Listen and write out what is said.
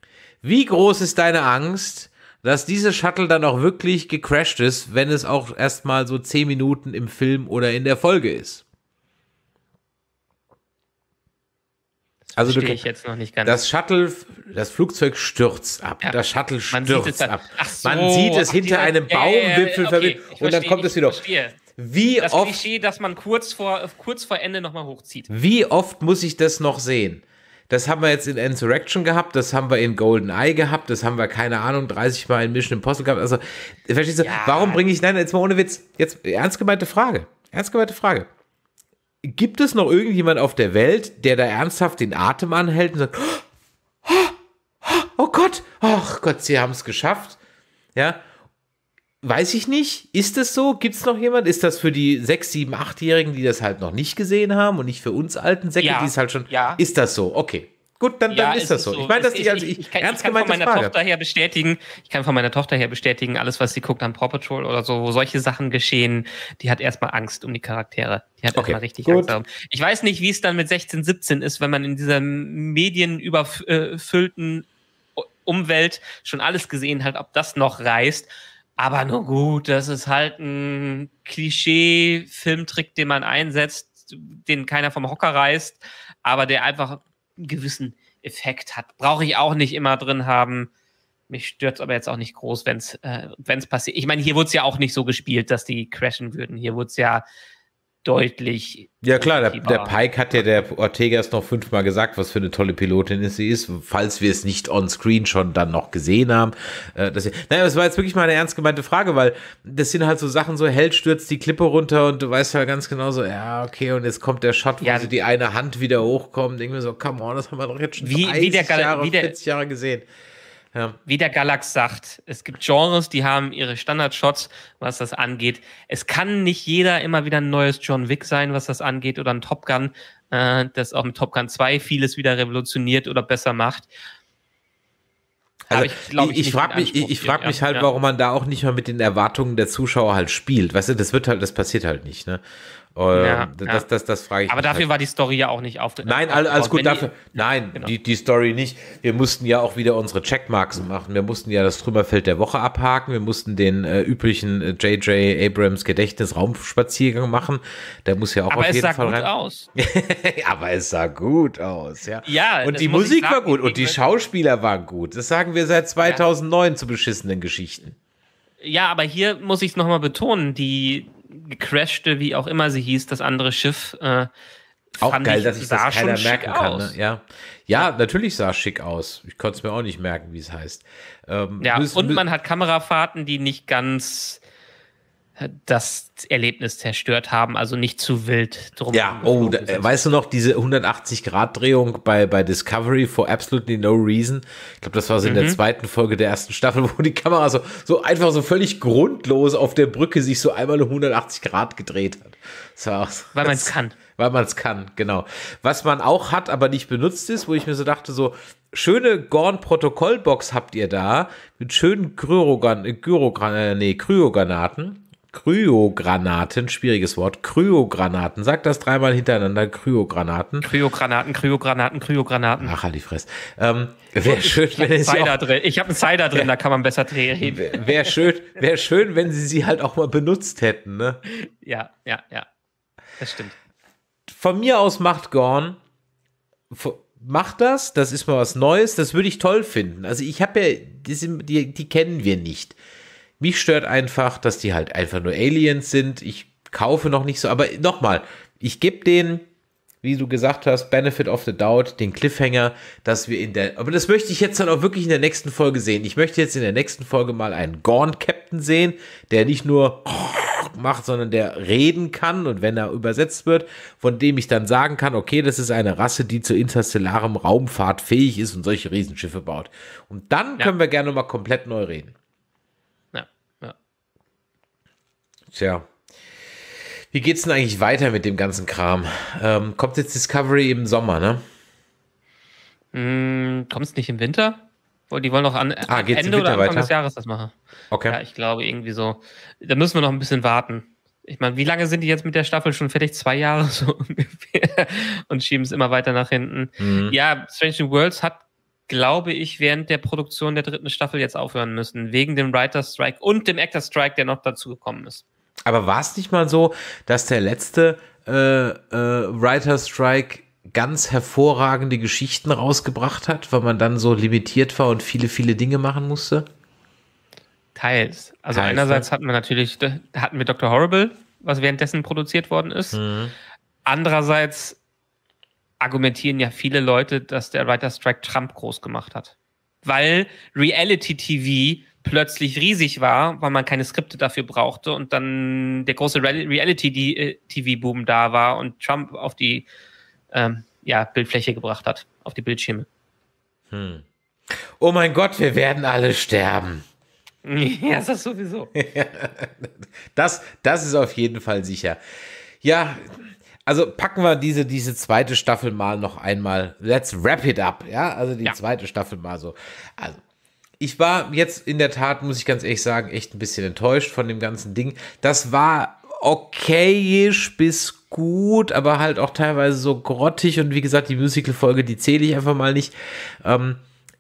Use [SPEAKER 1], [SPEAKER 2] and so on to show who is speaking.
[SPEAKER 1] Wie groß ist deine Angst, dass diese Shuttle dann auch wirklich gecrashed ist, wenn es auch erstmal so 10 Minuten im Film oder in der Folge ist? Also du
[SPEAKER 2] ich jetzt noch nicht ganz.
[SPEAKER 1] das Shuttle, das Flugzeug stürzt ab.
[SPEAKER 2] Ja.
[SPEAKER 1] Das Shuttle
[SPEAKER 2] Man
[SPEAKER 1] stürzt
[SPEAKER 2] sieht es dann-
[SPEAKER 1] ab.
[SPEAKER 2] So,
[SPEAKER 1] Man sieht es hinter
[SPEAKER 2] dieser-
[SPEAKER 1] einem
[SPEAKER 2] ja, ja, ja,
[SPEAKER 1] Baumwipfel
[SPEAKER 2] okay,
[SPEAKER 1] und dann kommt es wieder.
[SPEAKER 2] verstehe.
[SPEAKER 1] Wie
[SPEAKER 2] Das
[SPEAKER 1] oft,
[SPEAKER 2] Klischee, dass man kurz vor, kurz vor Ende nochmal hochzieht.
[SPEAKER 1] wie oft muss ich das noch sehen? Das haben wir jetzt in Insurrection gehabt, das haben wir in Golden Eye gehabt, das haben wir, keine Ahnung, 30 Mal in Mission Impossible gehabt. Also, verstehst du, warum bringe ich, nein, jetzt mal ohne Witz, jetzt ernst gemeinte Frage. Ernst gemeinte Frage. Gibt es noch irgendjemand auf der Welt, der da ernsthaft den Atem anhält und sagt, oh Gott, ach Gott, sie haben es geschafft. Ja, weiß ich nicht. Ist es so? Gibt es noch jemand? Ist das für die 6, 7, 8-Jährigen, die das halt noch nicht gesehen haben und nicht für uns alten Säcke,
[SPEAKER 2] Ja.
[SPEAKER 1] die es halt schon.
[SPEAKER 2] Ja.
[SPEAKER 1] Ist das so? Okay. Gut, dann, dann ist das so. Ich meine das nicht als ich,
[SPEAKER 2] ich, kann,
[SPEAKER 1] ernst
[SPEAKER 2] ich kann von meiner
[SPEAKER 1] Frage.
[SPEAKER 2] Tochter her bestätigen, ich kann von meiner Tochter her bestätigen, alles, was sie guckt an Paw Patrol oder so, wo solche Sachen geschehen, die hat erstmal Angst um die Charaktere. Die hat
[SPEAKER 1] Okay,
[SPEAKER 2] erstmal richtig
[SPEAKER 1] gut.
[SPEAKER 2] Angst darum. Ich weiß nicht, wie es dann mit 16, 17 ist, wenn man in dieser medienüberfüllten Umwelt schon alles gesehen hat, ob das noch reißt. Aber nur gut, das ist halt ein Klischee-Filmtrick, den man einsetzt, den keiner vom Hocker reißt, aber der einfach einen gewissen Effekt hat. Brauche ich auch nicht immer drin haben. Mich stört aber jetzt auch nicht groß, wenn es äh, wenn's passiert. Ich meine, hier wurde es ja auch nicht so gespielt, dass die crashen würden. Hier wurde es ja deutlich.
[SPEAKER 1] Ja klar, der, der Pike hat ja der Ortegas noch fünfmal gesagt, was für eine tolle Pilotin sie ist, falls wir es nicht on screen schon dann noch gesehen haben. Äh, das, naja, das war jetzt wirklich mal eine ernst gemeinte Frage, weil das sind halt so Sachen, so Held stürzt die Klippe runter und du weißt halt ganz genau so, ja, okay, und jetzt kommt der Shot, wo
[SPEAKER 2] Ja.
[SPEAKER 1] sie die eine Hand wieder hochkommt. Mir so, come on, das haben wir doch jetzt schon
[SPEAKER 2] Wie-
[SPEAKER 1] 30
[SPEAKER 2] wie der
[SPEAKER 1] Jahre,
[SPEAKER 2] wie der-
[SPEAKER 1] 40 Jahre gesehen.
[SPEAKER 2] Ja. Wie der Galax sagt, es gibt Genres, die haben ihre Standardshots, was das angeht. Es kann nicht jeder immer wieder ein neues John Wick sein, was das angeht, oder ein Top Gun, äh, das auch mit Top Gun 2 vieles wieder revolutioniert oder besser macht.
[SPEAKER 1] Also ich, ich, ich frage mich, ich, ich frag mich halt, ja. warum man da auch nicht mal mit den Erwartungen der Zuschauer halt spielt. Weißt du, das wird halt, das passiert halt nicht, ne?
[SPEAKER 2] Ähm, ja, das, ja. das, das, das frage ich. Aber dafür halt. war die Story ja auch nicht aufgetreten.
[SPEAKER 1] Nein, alles, alles gut, dafür. Die, nein, genau. die, die Story nicht. Wir mussten ja auch wieder unsere Checkmarks machen. Wir mussten ja das Trümmerfeld der Woche abhaken. Wir mussten den äh, üblichen J.J. Äh, Abrams Gedächtnisraumspaziergang machen. Der muss ja auch
[SPEAKER 2] Aber auf jeden Fall rein. Aber es
[SPEAKER 1] sah gut aus. Aber es sah gut aus, ja. Ja. Und die Musik war gut und die Schauspieler waren gut. Das sagen wir seit 2009 ja. zu beschissenen Geschichten.
[SPEAKER 2] Ja, aber hier muss ich es nochmal betonen. Die gecrashte, wie auch immer sie hieß, das andere Schiff. Äh,
[SPEAKER 1] auch geil, ich, dass ich das keiner merken kann. Ne? Ja. ja, natürlich sah es schick aus. Ich konnte es mir auch nicht merken, wie es heißt.
[SPEAKER 2] Ähm, ja, und man hat Kamerafahrten, die nicht ganz das Erlebnis zerstört haben, also nicht zu wild
[SPEAKER 1] drum. Ja, oh, da, weißt du noch, diese 180-Grad-Drehung bei, bei Discovery for absolutely no reason? Ich glaube, das war so in der mhm. zweiten Folge der ersten Staffel, wo die Kamera so, so einfach so völlig grundlos auf der Brücke sich so einmal 180 Grad gedreht hat.
[SPEAKER 2] Auch, Weil man es kann.
[SPEAKER 1] Weil man es kann, genau. Was man auch hat, aber nicht benutzt ist, wo ich mir so dachte, so, schöne Gorn-Protokollbox habt ihr da mit schönen Gyrogan, äh, nee, Kryogranaten Kryogranaten, schwieriges Wort, Kryogranaten. Sag das dreimal hintereinander, Kryogranaten.
[SPEAKER 2] Kryogranaten, Kryogranaten, Kryogranaten.
[SPEAKER 1] Ach, halt die Fresse. Ähm, Wäre schön,
[SPEAKER 2] ich wenn es Cider drin. Ich habe einen Cider drin, da kann man besser drehen.
[SPEAKER 1] Wäre schön, wär schön, wenn sie sie halt auch mal benutzt hätten, ne?
[SPEAKER 2] Ja, ja, ja. Das stimmt.
[SPEAKER 1] Von mir aus macht Gorn, macht das, das ist mal was Neues, das würde ich toll finden. Also ich habe ja, die, die, die kennen wir nicht. Mich stört einfach, dass die halt einfach nur Aliens sind. Ich kaufe noch nicht so, aber nochmal, ich gebe denen, wie du gesagt hast, Benefit of the Doubt, den Cliffhanger, dass wir in der, aber das möchte ich jetzt dann auch wirklich in der nächsten Folge sehen. Ich möchte jetzt in der nächsten Folge mal einen Gorn-Captain sehen, der nicht nur macht, sondern der reden kann und wenn er übersetzt wird, von dem ich dann sagen kann, okay, das ist eine Rasse, die zu interstellarem Raumfahrt fähig ist und solche Riesenschiffe baut. Und dann ja. können wir gerne mal komplett neu reden. Tja. Wie geht's denn eigentlich weiter mit dem ganzen Kram? Ähm, kommt jetzt Discovery im Sommer, ne?
[SPEAKER 2] Mm, kommt es nicht im Winter? Die wollen noch an ah, Ende oder Anfang weiter? des Jahres das machen. Okay. Ja, ich glaube irgendwie so. Da müssen wir noch ein bisschen warten. Ich meine, wie lange sind die jetzt mit der Staffel schon fertig? Zwei Jahre so ungefähr. Und schieben es immer weiter nach hinten. Mhm. Ja, Strange New Worlds hat, glaube ich, während der Produktion der dritten Staffel jetzt aufhören müssen. Wegen dem Writer Strike und dem Actor Strike, der noch dazu gekommen ist.
[SPEAKER 1] Aber war es nicht mal so, dass der letzte äh, äh, Writer Strike ganz hervorragende Geschichten rausgebracht hat, weil man dann so limitiert war und viele, viele Dinge machen musste?
[SPEAKER 2] Teils. Also Teils, einerseits ja. hatten wir natürlich, hatten wir Dr. Horrible, was währenddessen produziert worden ist. Mhm. Andererseits argumentieren ja viele Leute, dass der Writer Strike Trump groß gemacht hat. Weil Reality TV plötzlich riesig war, weil man keine Skripte dafür brauchte und dann der große Reality-TV-Boom da war und Trump auf die ähm, ja, Bildfläche gebracht hat, auf die Bildschirme.
[SPEAKER 1] Hm. Oh mein Gott, wir werden alle sterben.
[SPEAKER 2] Ja, ist das sowieso.
[SPEAKER 1] das, das ist auf jeden Fall sicher. Ja, also packen wir diese, diese zweite Staffel mal noch einmal. Let's wrap it up. Ja, also die ja. zweite Staffel mal so. Also, ich war jetzt in der Tat, muss ich ganz ehrlich sagen, echt ein bisschen enttäuscht von dem ganzen Ding. Das war okayisch bis gut, aber halt auch teilweise so grottig und wie gesagt, die Musical-Folge, die zähle ich einfach mal nicht. Ähm,